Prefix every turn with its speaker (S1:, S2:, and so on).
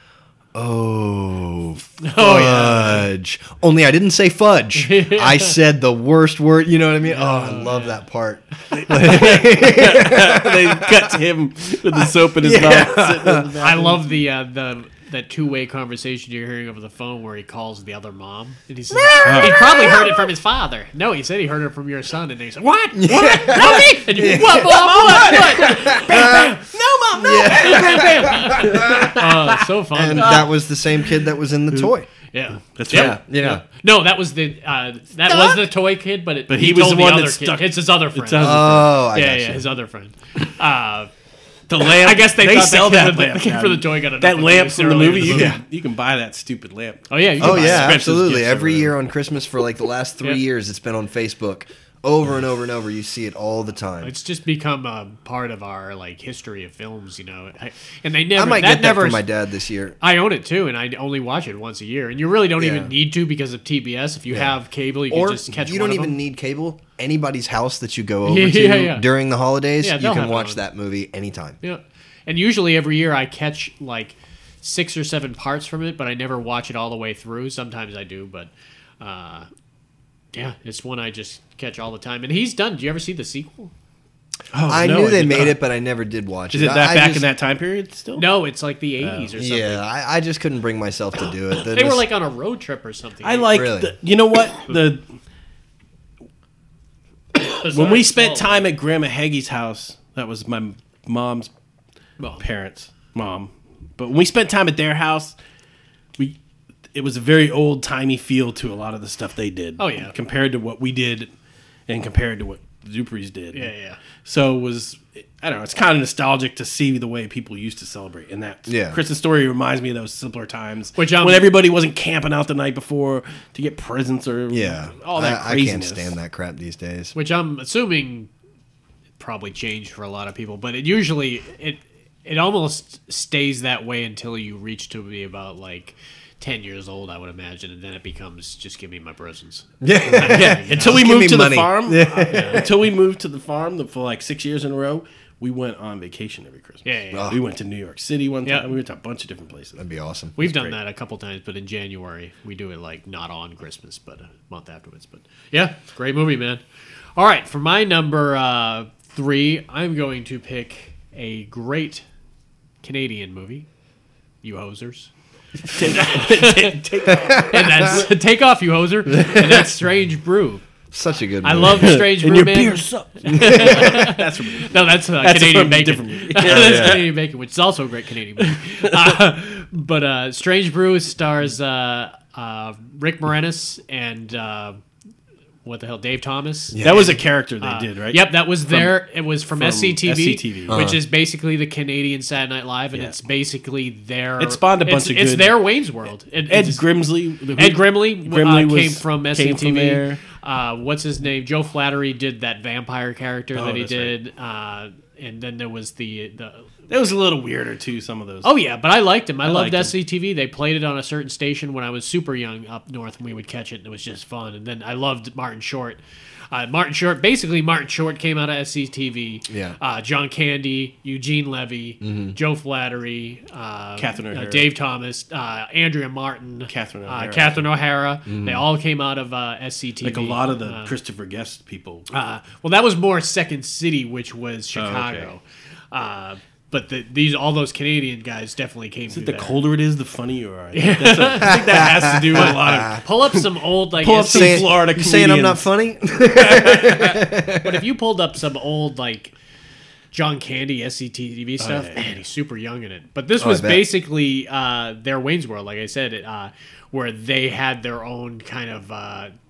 S1: Oh, fudge.
S2: Oh, yeah.
S1: Only I didn't say fudge. I said the worst word. You know what I mean? Oh, I love that part.
S3: they cut to him with the soap in his mouth. sitting in the back.
S2: I love the uh, the that two way conversation you're hearing over the phone where he calls the other mom and he says he probably heard it from his father. No, he said he heard it from your son, and then he said what? What? Mommy? And you what? Mom? What? What? Bam, bam. No, mom. No. Bam, bam, bam. Oh, so fun.
S1: And that was the same kid that was in the toy.
S2: yeah.
S3: That's
S2: Yep.
S3: right.
S1: Yeah.
S2: No, that was the uh, that was the toy kid, but it,
S3: But
S2: he,
S3: he was
S2: told
S3: the one
S2: other
S3: that
S2: kid.
S3: stuck.
S2: It's his other friend.
S3: other-
S1: Oh, I
S2: yeah,
S1: got
S2: yeah,
S1: you.
S2: his other friend. Uh,
S3: The lamp.
S2: I guess they, thought
S3: sell
S2: the kid
S3: that
S2: for the-
S3: lamp.
S2: the kid
S3: now.
S2: for the toy got
S3: that
S2: enough
S3: lamp's
S2: abuse
S3: in the
S2: early
S3: movie. You can, you can buy that stupid lamp.
S2: Oh yeah. You
S1: Oh
S2: can buy
S1: yeah,
S2: it.
S3: special
S1: absolutely.
S3: gifts or
S1: Every
S3: whatever.
S1: year on Christmas for like the last three
S2: Yeah.
S1: years, it's been on Facebook over and over and over. You see it all the time.
S2: It's just become a part of our like history of films, you know. I- And they never
S1: I might
S2: that
S1: get that
S2: never
S1: for my dad this year.
S2: I own it too, and I only watch it once a year. And you really don't
S1: Yeah.
S2: even need to because of TBS. If you have cable, you
S1: Or
S2: can just catch.
S1: you
S2: one
S1: don't
S2: of
S1: even
S2: them.
S1: need cable. Anybody's house that you go over
S2: Yeah,
S1: to
S2: yeah, yeah.
S1: during the holidays,
S2: Yeah,
S1: you
S2: they'll
S1: can
S2: have it
S1: watch
S2: on.
S1: that movie anytime.
S2: Yeah. And usually every year I catch like six or seven parts from it, but I never watch it all the way through. Sometimes I do, but uh, yeah, it's one I just catch all the time. And he's done. Do you ever see the sequel?
S3: Oh,
S1: I
S3: no,
S1: knew they
S3: did
S1: made
S3: not.
S1: it, but I never did watch
S3: Is
S1: it.
S3: it that
S1: I, I
S3: back in
S1: just-
S3: that time period still?
S2: No, it's like the 80s or something.
S1: Yeah, I, I just couldn't bring myself to do it.
S2: They were like on a road trip or something.
S3: I like.
S1: Really?
S3: The, you know what? The
S2: Bizarre
S3: when we spent
S2: small.
S3: time at Grandma Heggy's house, that was my mom's
S2: Well,
S3: parents, mom. But when we spent time at their house, we it was a very old timey feel to a lot of the stuff they did.
S2: Oh, yeah.
S3: compared to what we did, and compared to what Zupris did.
S2: Yeah, yeah.
S3: So it was I don't know. It's kind of nostalgic to see the way people used to celebrate, and that
S1: Yeah.
S3: Christmas story reminds me of those simpler times,
S2: Which, um,
S3: when everybody wasn't camping out the night before to get presents or
S1: yeah,
S3: all that
S1: I, I can't
S3: craziness.
S1: stand that crap these days.
S2: which I'm assuming probably changed for a lot of people, but it usually it it almost stays that way until you reach to be about like ten years old, I would imagine, and then it becomes just give me my presents.
S1: Yeah,
S3: Yeah, until we
S1: Just give me
S3: moved to
S1: money.
S3: the farm. yeah, Until we moved to the farm the- for like six years in a row, we went on vacation every Christmas.
S2: Yeah, yeah, yeah.
S3: we went to New York City one time.
S2: Yeah.
S3: We went to a bunch of different places.
S1: that'd be awesome.
S2: We've done that a couple times, but in January we do it like not on Christmas, but a month afterwards. But yeah, great movie, man. All right, for my number uh, three, I'm going to pick a great Canadian movie. You hosers. and that's take off, you hoser. And that's Strange Brew.
S1: Such a good.
S2: I
S1: movie.
S2: love Strange
S3: and
S2: Brew,
S3: your
S2: man.
S3: beer sucks. That's from
S2: No, that's, uh,
S3: That's
S2: Canadian
S3: from a
S2: bacon.
S3: different movie.
S2: that's Canadian bacon, which is also a great Canadian movie. Uh, but uh, Strange Brew stars uh, uh, Rick Moranis and uh, what the hell, Dave Thomas.
S3: that was a character they did, right?
S2: Uh, Yep, that was their. It was from, SCTV,
S3: SCTV.
S2: which is basically the Canadian Saturday Night Live, and
S3: Uh-huh. Yeah.
S2: it's basically their.
S3: It spawned a bunch
S2: it's,
S3: of
S2: It's
S3: good-
S2: their Wayne's World. It-
S3: Ed
S2: it's-
S3: Grimsley. the-
S2: Ed Grimley,
S3: Grimley
S2: uh,
S3: was-
S2: came from SCTV.
S3: came from there.
S2: uh, what's his name? Joe Flattery did that vampire character
S3: Oh,
S2: that he
S3: that's
S2: did, uh, and then there was the the.
S3: It was a little weirder too. Some of those.
S2: Oh yeah, but I liked him. I, loved
S3: liked him.
S2: SCTV. They played it on a certain station when I was super young up north, and we would catch it, and it was just fun. And then I loved Martin Short. Uh, Martin Short, basically, Martin Short came out of SCTV.
S1: Yeah.
S2: Uh, John Candy, Eugene Levy, Joe Flattery, uh,
S3: Mm-hmm. Catherine
S2: uh,
S3: O'Hara.
S2: Dave Thomas, uh, Andrea Martin,
S3: Catherine
S2: uh,
S3: O'Hara. Mm-hmm.
S2: Catherine O'Hara. They all came out of uh, SCTV.
S3: like a lot of the
S2: Uh,
S3: Christopher Guest people.
S2: uh, well, that was more Second City, which was
S3: Oh,
S2: Chicago. uh, but the, these all those Canadian guys definitely came.
S3: I
S2: through
S3: think the
S2: there.
S3: colder it is, the funnier you are. I think, that's a, I think that has to do with a lot of.
S2: Pull up some old like
S3: Pull up
S2: SC
S3: some- Florida
S1: you saying I'm
S3: comedians.
S1: not funny?
S2: but if you pulled up some old like John Candy SCTV stuff,
S3: Oh, yeah, Oh,
S2: man, he's super young in it. But this
S1: I
S2: was
S1: bet.
S2: basically uh, their Wayne's World, like I said, uh, where they had their own kind of. Uh,